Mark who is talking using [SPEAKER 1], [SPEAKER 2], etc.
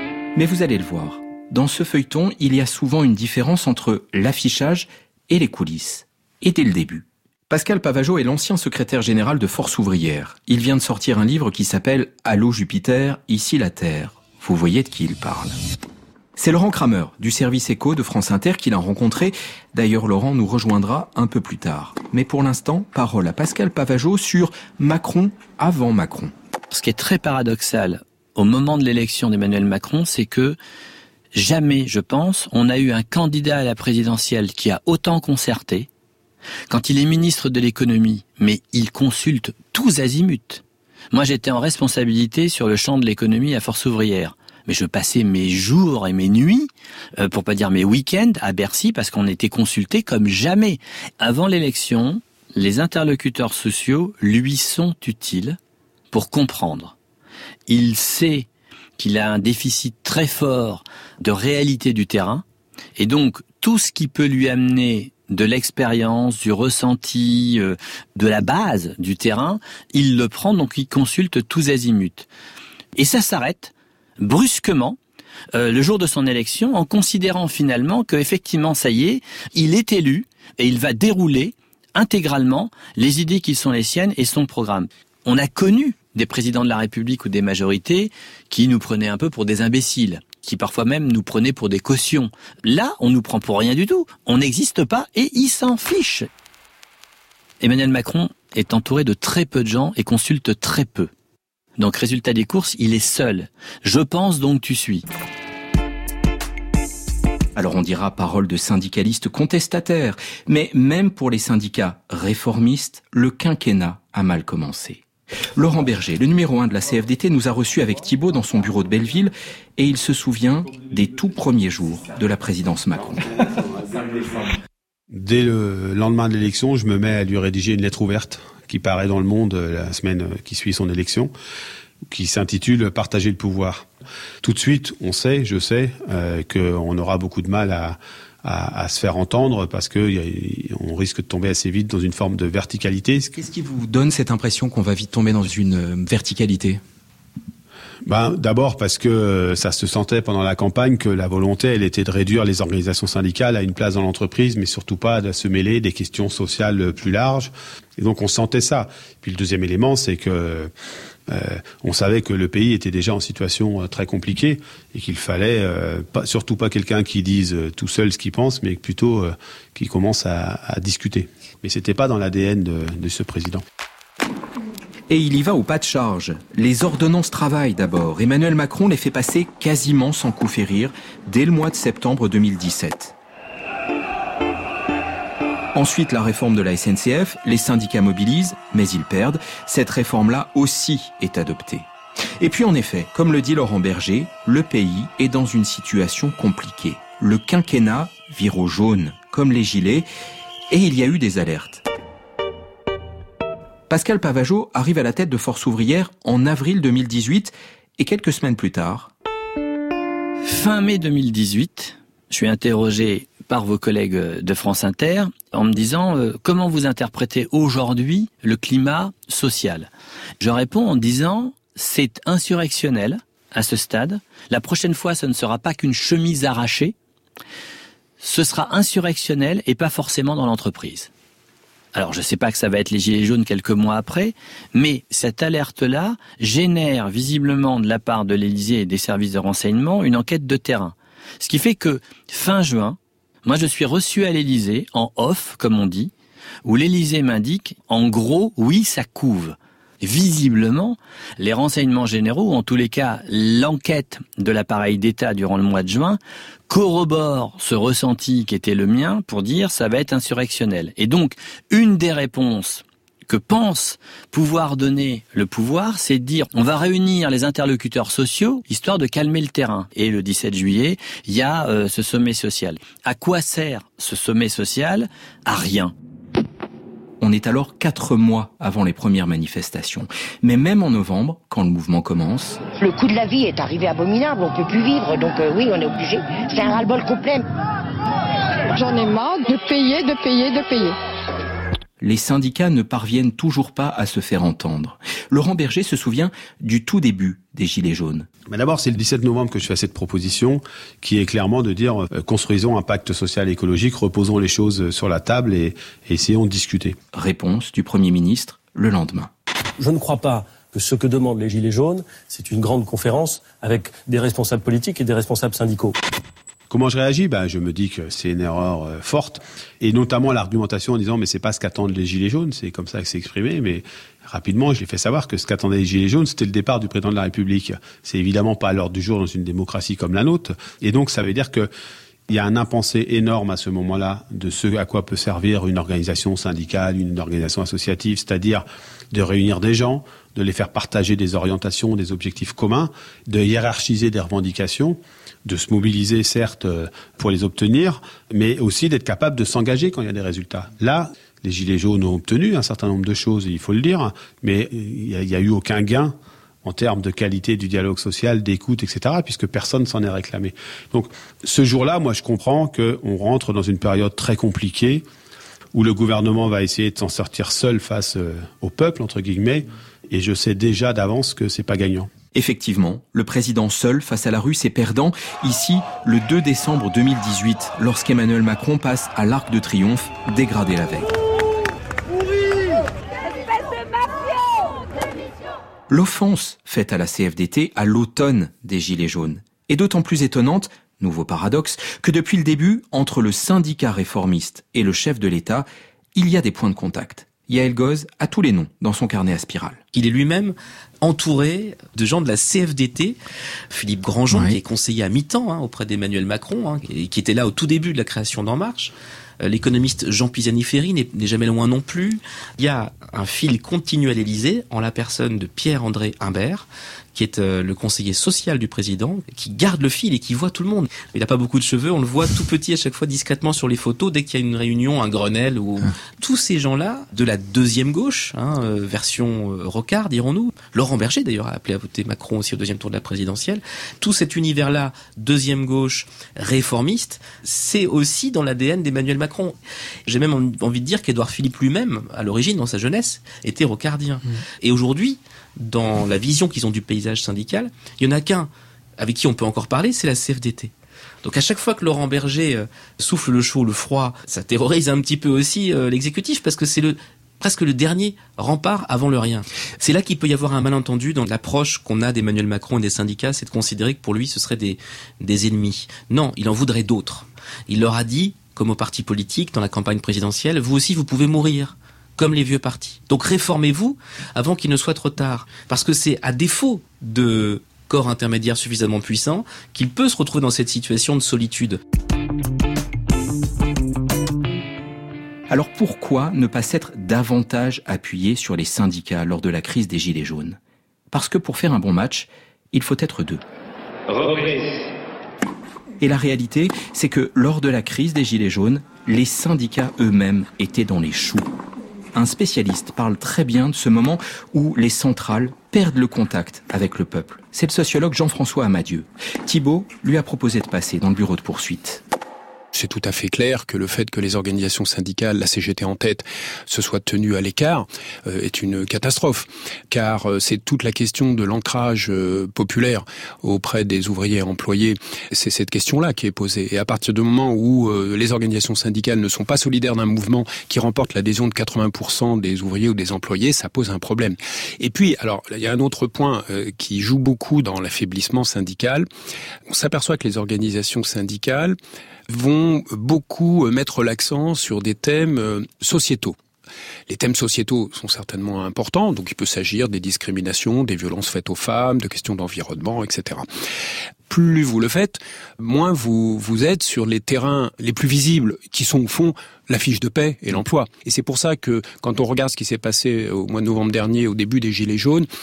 [SPEAKER 1] Mais vous allez le voir, dans ce feuilleton, il y a souvent une différence entre l'affichage et les coulisses. Et dès le début. Pascal Pavageau est l'ancien secrétaire général de Force ouvrière. Il vient de sortir un livre qui s'appelle Allô Jupiter, ici la Terre. Vous voyez de qui il parle. C'est Laurent Kramer, du service éco de France Inter, qui l'a rencontré. D'ailleurs, Laurent nous rejoindra un peu plus tard. Mais pour l'instant, parole à Pascal Pavageau sur Macron avant Macron.
[SPEAKER 2] Ce qui est très paradoxal au moment de l'élection d'Emmanuel Macron, c'est que jamais, je pense, on a eu un candidat à la présidentielle qui a autant concerté. Quand il est ministre de l'économie, mais il consulte tous azimuts. Moi, j'étais en responsabilité sur le champ de l'économie à Force ouvrière. Mais je passais mes jours et mes nuits, euh, pour pas dire mes week-ends, à Bercy parce qu'on était consulté comme jamais. Avant l'élection, les interlocuteurs sociaux lui sont utiles pour comprendre. Il sait qu'il a un déficit très fort de réalité du terrain, et donc tout ce qui peut lui amener de l'expérience, du ressenti, euh, de la base du terrain, il le prend, donc il consulte tous azimuts. Et ça s'arrête brusquement euh, le jour de son élection en considérant finalement que effectivement ça y est, il est élu et il va dérouler intégralement les idées qui sont les siennes et son programme. On a connu des présidents de la République ou des majorités qui nous prenaient un peu pour des imbéciles qui parfois même nous prenaient pour des cautions. Là, on nous prend pour rien du tout. On n'existe pas et ils s'en fichent. Emmanuel Macron est entouré de très peu de gens et consulte très peu. Donc résultat des courses, il est seul. Je pense donc tu suis.
[SPEAKER 1] Alors on dira parole de syndicalistes contestataires, mais même pour les syndicats réformistes, le quinquennat a mal commencé. Laurent Berger, le numéro un de la CFDT, nous a reçus avec Thibault dans son bureau de Belleville et il se souvient des tout premiers jours de la présidence Macron.
[SPEAKER 3] Dès le lendemain de l'élection, je me mets à lui rédiger une lettre ouverte qui paraît dans le monde la semaine qui suit son élection, qui s'intitule Partager le pouvoir. Tout de suite, on sait, je sais, euh, qu'on aura beaucoup de mal à, à, se faire entendre parce que on risque de tomber assez vite dans une forme de verticalité.
[SPEAKER 1] Qu'est-ce qui vous donne cette impression qu'on va vite tomber dans une euh, verticalité?
[SPEAKER 3] Ben, D'abord parce que euh, ça se sentait pendant la campagne que la volonté, elle était de réduire les organisations syndicales à une place dans l'entreprise, mais surtout pas de se mêler des questions sociales plus larges. Et donc on sentait ça. Puis le deuxième élément, c'est que euh, on savait que le pays était déjà en situation euh, très compliquée et qu'il fallait euh, pas, surtout pas quelqu'un qui dise tout seul ce qu'il pense, mais plutôt qui commence à, discuter. Mais c'était pas dans l'ADN de, de ce président.
[SPEAKER 1] Et il y va au pas de charge. Les ordonnances travail d'abord. Emmanuel Macron les fait passer quasiment sans coup férir dès le mois de septembre 2017. Ensuite, la réforme de la SNCF, les syndicats mobilisent, mais ils perdent. Cette réforme-là aussi est adoptée. Et puis en effet, comme le dit Laurent Berger, le pays est dans une situation compliquée. Le quinquennat vire au jaune, comme les gilets, et il y a eu des alertes. Pascal Pavageau arrive à la tête de Force ouvrière en avril 2018 et quelques semaines plus tard.
[SPEAKER 2] Fin mai 2018, je suis interrogé par vos collègues de France Inter en me disant euh, comment vous interprétez aujourd'hui le climat social? Je réponds en disant c'est insurrectionnel à ce stade. La prochaine fois, ce ne sera pas qu'une chemise arrachée. Ce sera insurrectionnel et pas forcément dans l'entreprise. Alors je ne sais pas que ça va être les gilets jaunes quelques mois après, mais cette alerte-là génère visiblement de la part de l'Élysée et des services de renseignement une enquête de terrain. Ce qui fait que fin juin, moi, je suis reçu à l'Élysée, en off, comme on dit, où l'Élysée m'indique, en gros, oui, ça couve. Visiblement, les renseignements généraux, en tous les cas l'enquête de l'appareil d'État durant le mois de juin, corroborent ce ressenti qui était le mien pour dire ça va être insurrectionnel. Et donc, une des réponses que pense pouvoir donner le pouvoir, c'est de dire on va réunir les interlocuteurs sociaux histoire de calmer le terrain. Et le 17 juillet, il y a euh, ce sommet social. À quoi sert ce sommet social? À rien.
[SPEAKER 1] On est alors quatre mois avant les premières manifestations. Mais même en novembre, quand le mouvement commence...
[SPEAKER 4] Le coût de la vie est arrivé abominable, on peut plus vivre, donc euh, oui, on est obligé. C'est un ras-le-bol complet.
[SPEAKER 5] J'en ai marre de payer, de payer, de payer
[SPEAKER 1] les syndicats ne parviennent toujours pas à se faire entendre. Laurent Berger se souvient du tout début des Gilets jaunes.
[SPEAKER 3] Mais d'abord, c'est le 17 novembre que je fais cette proposition, qui est clairement de dire euh, construisons un pacte social et écologique, reposons les choses sur la table et, et essayons de discuter.
[SPEAKER 1] Réponse du Premier ministre le lendemain.
[SPEAKER 6] Je ne crois pas que ce que demandent les Gilets jaunes, c'est une grande conférence avec des responsables politiques et des responsables syndicaux.
[SPEAKER 3] Comment je réagis? Ben, Je me dis que c'est une erreur euh, forte, et notamment l'argumentation en disant mais c'est pas ce qu'attendent les Gilets jaunes, c'est comme ça que c'est exprimé, mais rapidement je l'ai fait savoir que ce qu'attendaient les Gilets jaunes, c'était le départ du président de la République. C'est évidemment pas à l'ordre du jour dans une démocratie comme la nôtre, et donc ça veut dire que il y a un impensé énorme à ce moment-là de ce à quoi peut servir une organisation syndicale, une organisation associative, c'est-à-dire de réunir des gens, de les faire partager des orientations, des objectifs communs, de hiérarchiser des revendications de se mobiliser, certes, euh, pour les obtenir, mais aussi d'être capable de s'engager quand il y a des résultats. Là, les Gilets jaunes ont obtenu un certain nombre de choses, il faut le dire, mais il n'y a, eu aucun gain en termes de qualité du dialogue social, d'écoute, etc., puisque personne s'en est réclamé. Donc, ce jour-là, moi, je comprends qu'on rentre dans une période très compliquée où le gouvernement va essayer de s'en sortir seul face euh, au peuple, entre guillemets, et je sais déjà d'avance que c'est pas gagnant.
[SPEAKER 1] Effectivement, le président seul face à la rue s'est perdant ici le 2 décembre 2018 lorsqu'Emmanuel Macron passe à l'Arc de Triomphe dégradé la veille. L'offense faite à la CFDT à l'automne des Gilets jaunes est d'autant plus étonnante, nouveau paradoxe, que depuis le début, entre le syndicat réformiste et le chef de l'État, il y a des points de contact. Yael Goz a tous les noms dans son carnet à spirale.
[SPEAKER 7] Il est lui-même entouré de gens de la CFDT. Philippe Grandjean, qui est conseiller à mi-temps hein, auprès d'Emmanuel Macron, hein, et qui était là au tout début de la création d'En Marche. Euh, L'économiste Jean Pisani-Ferry n'est n'est jamais loin non plus. Il y a un fil continu à l'Élysée en la personne de Pierre-André Imbert, qui est euh, le conseiller social du président, qui garde le fil et qui voit tout le monde. Il n'a pas beaucoup de cheveux, on le voit tout petit à chaque fois discrètement sur les photos dès qu'il y a une réunion, un Grenelle ou tous ces gens-là de la deuxième gauche, hein, euh, version euh, Rocard, dirons-nous. Laurent Berger d'ailleurs a appelé à voter Macron aussi au deuxième tour de la présidentielle. Tout cet univers-là, deuxième gauche, réformiste, c'est aussi dans l'ADN d'Emmanuel Macron. J'ai même en- envie de dire qu'Édouard Philippe lui-même, à l'origine, dans sa jeunesse, était rocardien. Et aujourd'hui, dans la vision qu'ils ont du syndical, il y en a qu'un avec qui on peut encore parler, c'est la CFDT. Donc à chaque fois que Laurent Berger euh, souffle le chaud, le froid, ça terrorise un petit peu aussi euh, l'exécutif parce que c'est presque le dernier rempart avant le rien. C'est là qu'il peut y avoir un malentendu dans l'approche qu'on a d'Emmanuel Macron et des syndicats, c'est de considérer que pour lui ce seraient des, des ennemis. Non, il en voudrait d'autres. Il leur a dit, comme aux partis politiques dans la campagne présidentielle, vous aussi vous pouvez mourir comme les vieux partis. Donc réformez-vous avant qu'il ne soit trop tard. Parce que c'est à défaut de corps intermédiaire suffisamment puissant qu'il peut se retrouver dans cette situation de solitude.
[SPEAKER 1] Alors pourquoi ne pas s'être davantage appuyé sur les syndicats lors de la crise des Gilets jaunes? Parce que pour faire un bon match, il faut être deux. Et la réalité, c'est que lors de la crise des Gilets jaunes, les syndicats eux-mêmes étaient dans les choux. Un spécialiste parle très bien de ce moment où les centrales perdent le contact avec le peuple. C'est le sociologue Jean-François Amadieu. Thibault lui a proposé de passer dans le bureau de poursuite.
[SPEAKER 8] C'est tout à fait clair que le fait que les organisations syndicales, la CGT en tête, se soient tenues à l'écart euh, est une catastrophe, car euh, c'est toute la question de l'ancrage euh, populaire auprès des ouvriers et employés. C'est cette question-là qui est posée. Et à partir du moment où euh, les organisations syndicales ne sont pas solidaires d'un mouvement qui remporte l'adhésion de 80% des ouvriers ou des employés, ça pose un problème. Et puis, alors, il y a un autre point euh, qui joue beaucoup dans l'affaiblissement syndical. On s'aperçoit que les organisations syndicales vont beaucoup mettre l'accent sur des thèmes euh, sociétaux. Les thèmes sociétaux sont certainement importants, donc il peut s'agir des discriminations, des violences faites aux femmes, de questions d'environnement, etc. Plus vous le faites, moins vous, vous êtes sur les terrains les plus visibles, qui sont au fond la fiche de paix et l'emploi. Et c'est pour ça que quand on regarde ce qui s'est passé au mois de novembre dernier, au début des Gilets jaunes,